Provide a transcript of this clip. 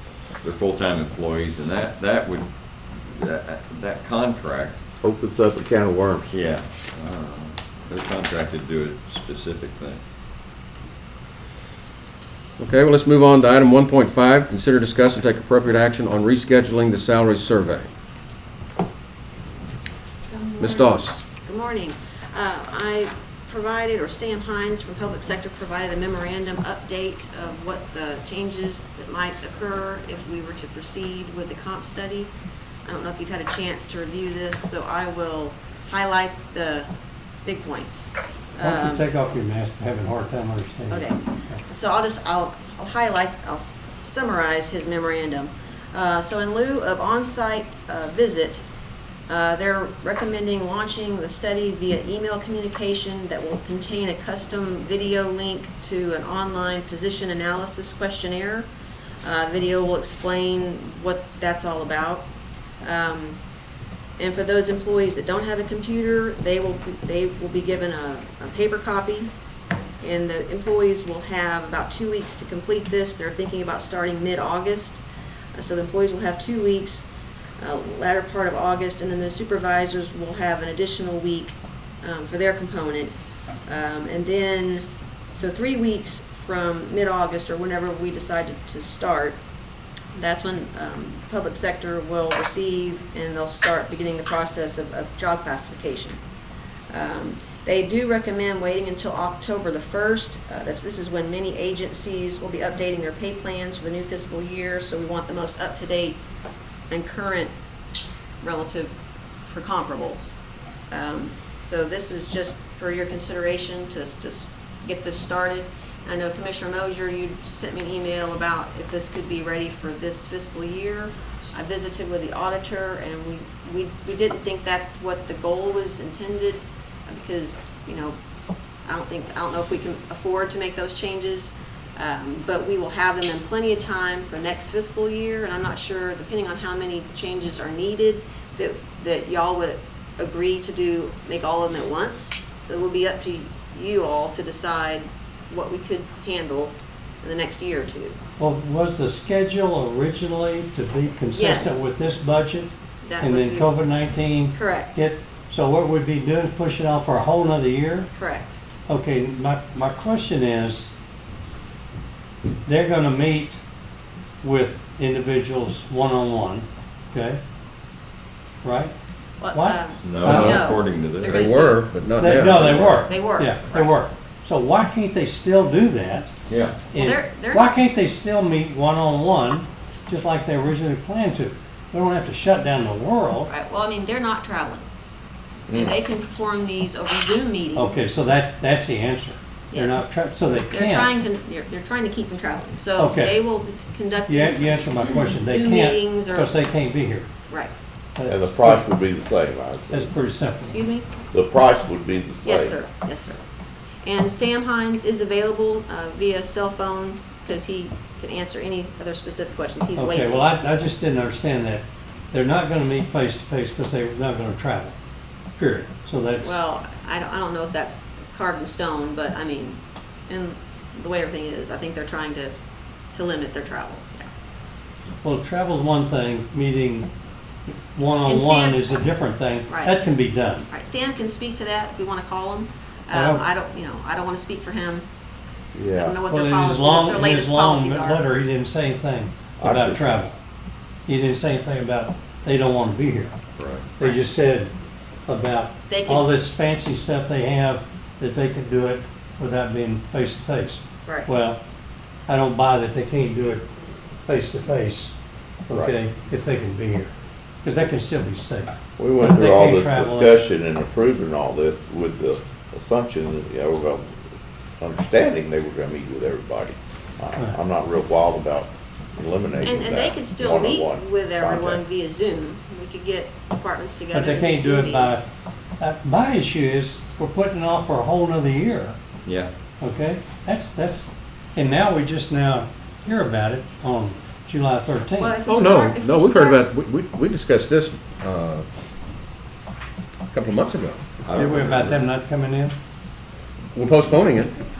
They're full-time employees, and that, that would, that, that contract, Opens up a can of worms. yeah, um, they're contracted to do a specific thing. Okay, well, let's move on to item 1.5, consider, discuss, and take appropriate action on rescheduling the salary survey. Ms. Doss? Good morning. Uh, I provided, or Sam Hines from Public Sector provided a memorandum update of what the changes that might occur if we were to proceed with the comp study. I don't know if you've had a chance to review this, so I will highlight the big points. why don't Um, you take off your mask, I'm having a hard time understanding. Okay, so I'll just, I'll, I'll highlight, I'll s- summarize his memorandum. Uh, so in lieu of on-site, uh, visit, uh, they're recommending launching the study via email communication that will contain a custom video link to an online position analysis questionnaire. Uh, the video will explain what that's all about. Um, and for those employees that don't have a computer, they will, they will be given a, a paper copy. And the employees will have about two weeks to complete this. They're thinking about starting mid-August. Uh, So the employees will have two weeks, uh, latter part of August, and then the supervisors will have an additional week um, for their component. Um, And then, so three weeks from mid-August or whenever we decide to- to start, that's when um, public sector will receive and they'll start beginning the process of, of job classification. Um, They do recommend waiting until October the 1st. Uh, That's, this is when many agencies will be updating their pay plans for the new fiscal year, so we want the most up-to-date and current relative for comparables. Um, So this is just for your consideration to, to s- get this started. I know Commissioner Mosier, you sent me an email about if this could be ready for this fiscal year. I visited with the auditor and we, we, we didn't think that's what the goal was intended because, you know, I don't think, I don't know if we can afford to make those changes. Um, but we will have them in plenty of time for next fiscal year, and I'm not sure, depending on how many changes are needed, that, that y'all would agree to do, make all of them at once. So it will be up to you all to decide what we could handle in the next year or two. Well, was the schedule originally to be consistent Yes. with this budget? That And was then the- COVID-19 Correct, hit, so what we'd be doing is pushing off for a whole nother year? correct. Okay, my, my question is, they're gonna meet with individuals one-on-one, okay? Right? What, What? um, No, Uh, not No. according to They're this. gonna- Uh, They were, but not They- now. No, they were. They were, Yeah, they right. were. So why can't they still do that? Yeah, Well, And they're- they're Why not- can't they still meet one-on-one, just like they originally planned to? We don't have to shut down the world. Right, well, I mean, they're not traveling. And they can perform these over Zoom meetings. Okay, so that, that's the answer. They're not, Yes. try- so they They're trying can't. to, they're, they're trying to keep them traveling, so Okay. they will conduct You, these. you answered my question. They Zoom can't, meetings or- because they can't be here. Right, And the That's- price would be the same, I That's assume. pretty simple. excuse me? The price would be the same. Yes, sir, yes, sir. And Sam Hines is available uh, via cell phone, because he can answer any other specific questions, he's Okay, waiting. well, I, I just didn't understand that. They're not gonna meet face-to-face because they're not gonna travel, period. So that's, Well, I don't, I don't know if that's carved in stone, but I mean, and the way everything is, I think they're trying to, to limit their travel. well, travel's one thing, meeting And Sam- one-on-one is a different thing. Right. That can be done. All right, Sam can speak to that if we want to call him. I don't- Um, I don't, you know, I don't want to speak for him, I don't know Yeah. what Well, their in his policies, long, their in his latest long policies are. letter, he didn't say anything I about just- travel. He didn't say anything about, they don't want to be here. right. They just said about They all can- this fancy stuff they have, that they can do it without being face to face. Right. Well, I don't buy that they can't do it face to face, Right. okay, if they can be here. Because that can still be safe. We went They through all can't this travel. discussion and approving all this with the assumption that, you know, we're going, understanding they were gonna meet with everybody. I- I'm not real wild about eliminating And, that. and they could still meet one-on-one with everyone contact. via Zoom. We could get departments together. But they and do can't do Zoom it by, meetings. uh, my issue is, we're putting it off for a whole nother year. Yeah, Okay, that's, that's, and now we just now hear about it on July Well, thirteenth. if we Oh, no, start- if no, we we've heard start- about, we- we we discussed this uh, a couple of months ago. I Did don't we about remember. them not coming in? We're postponing it